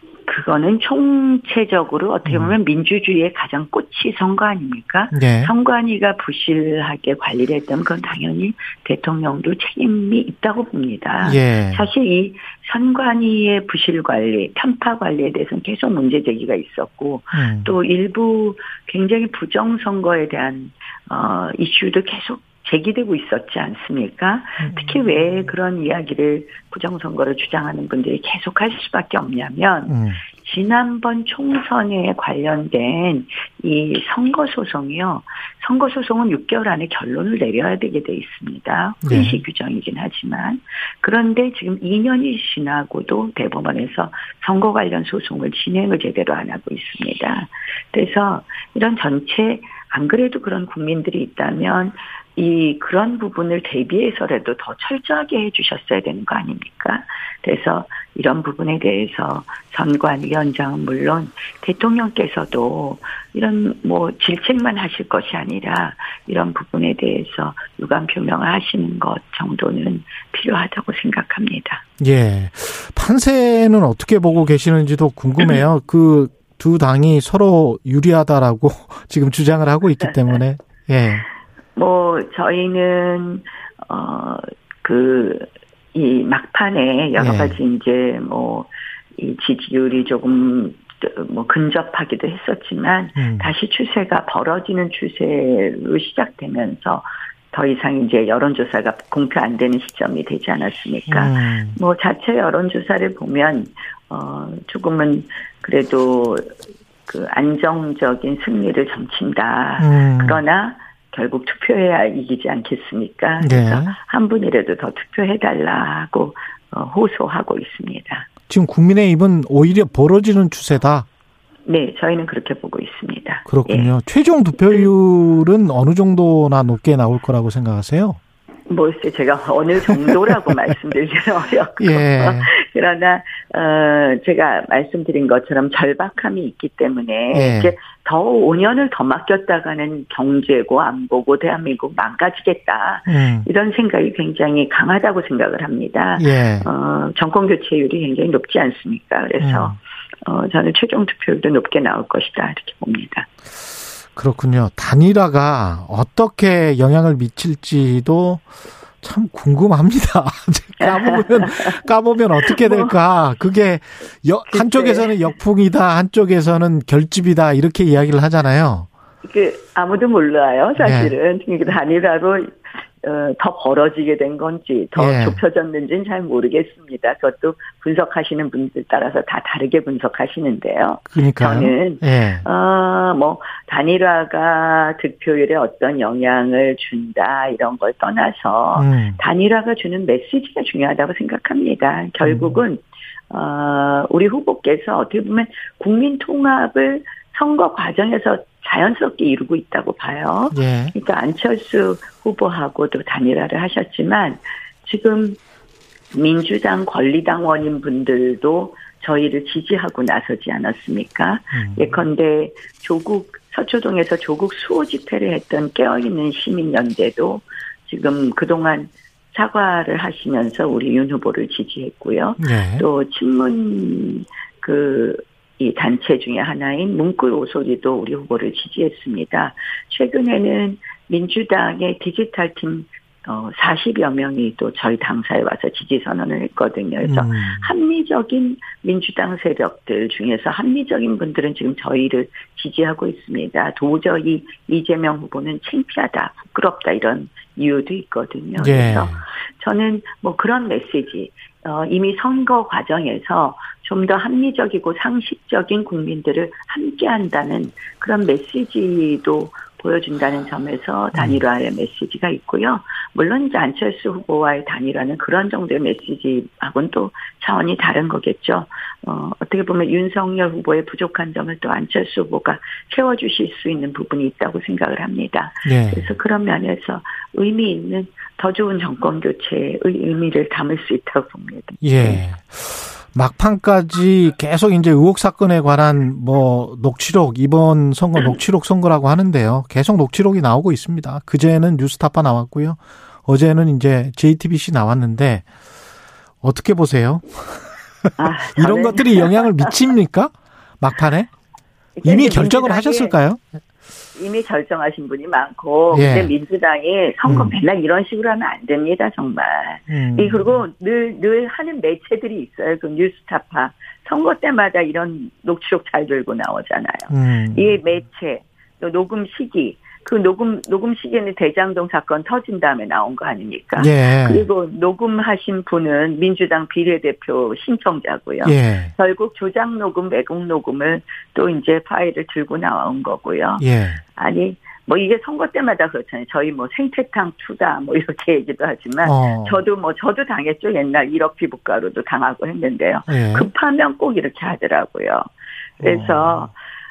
그거는 총체적으로 어떻게 음. 보면 음. 민주주의의 가장 꽃이 선거 아닙니까? 네. 선관위가 부실하게 관리를 했다면 그건 당연히 대통령도 책임이 있다고 봅니다. 예. 사실 이 선관위의 부실 관리, 편파 관리에 대해서는 계속 문제 제기가 있었고 음. 또 일부 굉장히 부정 선거에 대한 어 이슈도 계속 제기되고 있었지 않습니까? 음. 특히 왜 그런 이야기를 부정선거를 주장하는 분들이 계속할 수밖에 없냐면 음. 지난번 총선에 관련된 이 선거 소송이요. 선거 소송은 6개월 안에 결론을 내려야 되게 돼 있습니다. 훈시 네. 규정이긴 하지만 그런데 지금 2년이 지나고도 대법원에서 선거 관련 소송을 진행을 제대로 안 하고 있습니다. 그래서 이런 전체 안 그래도 그런 국민들이 있다면 이 그런 부분을 대비해서라도 더 철저하게 해주셨어야 되는 거 아닙니까? 그래서 이런 부분에 대해서 선관위원장은 물론 대통령께서도 이런 뭐 질책만 하실 것이 아니라 이런 부분에 대해서 유감 표명을 하시는 것 정도는 필요하다고 생각합니다. 예. 판세는 어떻게 보고 계시는지도 궁금해요. 그 두 당이 서로 유리하다라고 지금 주장을 하고 있기 때문에. 예. 뭐 저희는 어그 이 막판에 여러 네. 가지 이제 뭐 이 지지율이 조금 뭐 근접하기도 했었지만 음. 다시 추세가 벌어지는 추세로 시작되면서 더 이상 이제 여론조사가 공표 안 되는 시점이 되지 않았습니까? 음. 뭐 자체 여론조사를 보면 어 조금은 그래도 그 안정적인 승리를 점친다. 음. 그러나 결국 투표해야 이기지 않겠습니까? 네. 그래서 한 분이라도 더 투표해달라고 어, 호소하고 있습니다. 지금 국민의힘은 오히려 벌어지는 추세다. 네, 저희는 그렇게 보고 있습니다. 그렇군요. 예. 최종 투표율은 어느 정도나 높게 나올 거라고 생각하세요? 뭐글쎄 제가 어느 정도라고 말씀드리기는 어렵고 예. 그러나 어 제가 말씀드린 것처럼 절박함이 있기 때문에 예. 이제 더 5년을 더 맡겼다가는 경제고 안보고 대한민국 망가지겠다 음. 이런 생각이 굉장히 강하다고 생각을 합니다. 예. 어 정권 교체율이 굉장히 높지 않습니까? 그래서 음. 어 저는 최종 투표율도 높게 나올 것이다 이렇게 봅니다. 그렇군요. 단일화가 어떻게 영향을 미칠지도 참 궁금합니다. 까보면 까보면 어떻게 뭐 될까? 그게 한쪽에서는 역풍이다, 한쪽에서는 결집이다 이렇게 이야기를 하잖아요. 그 아무도 몰라요, 사실은. 네. 단일화로 어, 더 벌어지게 된 건지 더 예. 좁혀졌는지는 잘 모르겠습니다. 그것도 분석하시는 분들 따라서 다 다르게 분석하시는데요. 그러니까 저는 예. 어뭐 단일화가 득표율에 어떤 영향을 준다 이런 걸 떠나서 음. 단일화가 주는 메시지가 중요하다고 생각합니다. 결국은 음. 어 우리 후보께서 어떻게 보면 국민 통합을 선거 과정에서 자연스럽게 이루고 있다고 봐요. 예. 그러니까 안철수 후보하고도 단일화를 하셨지만 지금 민주당 권리당원인 분들도 저희를 지지하고 나서지 않았습니까? 음. 예컨대 조국 서초동에서 조국 수호 집회를 했던 깨어있는 시민연대도 지금 그동안 사과를 하시면서 우리 윤 후보를 지지했고요. 네. 또 친문 그 이 단체 중에 하나인 문구 오소리도 우리 후보를 지지했습니다. 최근에는 민주당의 디지털 팀 어, 40여 명이 또 저희 당사에 와서 지지 선언을 했거든요. 그래서 음. 합리적인 민주당 세력들 중에서 합리적인 분들은 지금 저희를 지지하고 있습니다. 도저히 이재명 후보는 창피하다, 부끄럽다 이런 이유도 있거든요. 예. 그래서 저는 뭐 그런 메시지, 어, 이미 선거 과정에서 좀 더 합리적이고 상식적인 국민들을 함께 한다는 그런 메시지도 보여준다는 점에서 단일화의 메시지가 있고요. 물론 이제 안철수 후보와의 단일화는 그런 정도의 메시지하고는 또 차원이 다른 거겠죠. 어, 어떻게 보면 윤석열 후보의 부족한 점을 또 안철수 후보가 채워주실 수 있는 부분이 있다고 생각을 합니다. 네. 그래서 그런 면에서 의미 있는 더 좋은 정권 교체의 의미를 담을 수 있다고 봅니다. 예. 막판까지 계속 이제 의혹 사건에 관한 뭐 녹취록 이번 선거 녹취록 선거라고 하는데요. 계속 녹취록이 나오고 있습니다. 그제는 뉴스타파 나왔고요. 어제는 이제 JTBC 나왔는데 어떻게 보세요? 아, 이런 것들이 영향을 미칩니까? 막판에? 이미 결정을 하셨을까요? 이미 결정하신 분이 많고 예. 근데 민주당이 선거 음. 맨날 이런 식으로 하면 안 됩니다 정말. 음. 이 그리고 늘늘 하는 매체들이 있어요. 그 뉴스타파 선거 때마다 이런 녹취록 잘 들고 나오잖아요. 음. 이 매체 또 녹음 시기 그 녹음 녹음 시기에는 대장동 사건 터진 다음에 나온 거 아닙니까? 예. 그리고 녹음하신 분은 민주당 비례대표 신청자고요. 예. 결국 조작 녹음, 왜곡 녹음을 또 이제 파일을 들고 나온 거고요. 예. 아니 뭐 이게 선거 때마다 그렇잖아요. 저희 뭐 생태탕 투다 뭐 이렇게 얘기도 하지만 어. 저도 뭐 저도 당했죠. 옛날 1억 피부과로도 당하고 했는데요. 예. 급하면 꼭 이렇게 하더라고요. 그래서 어.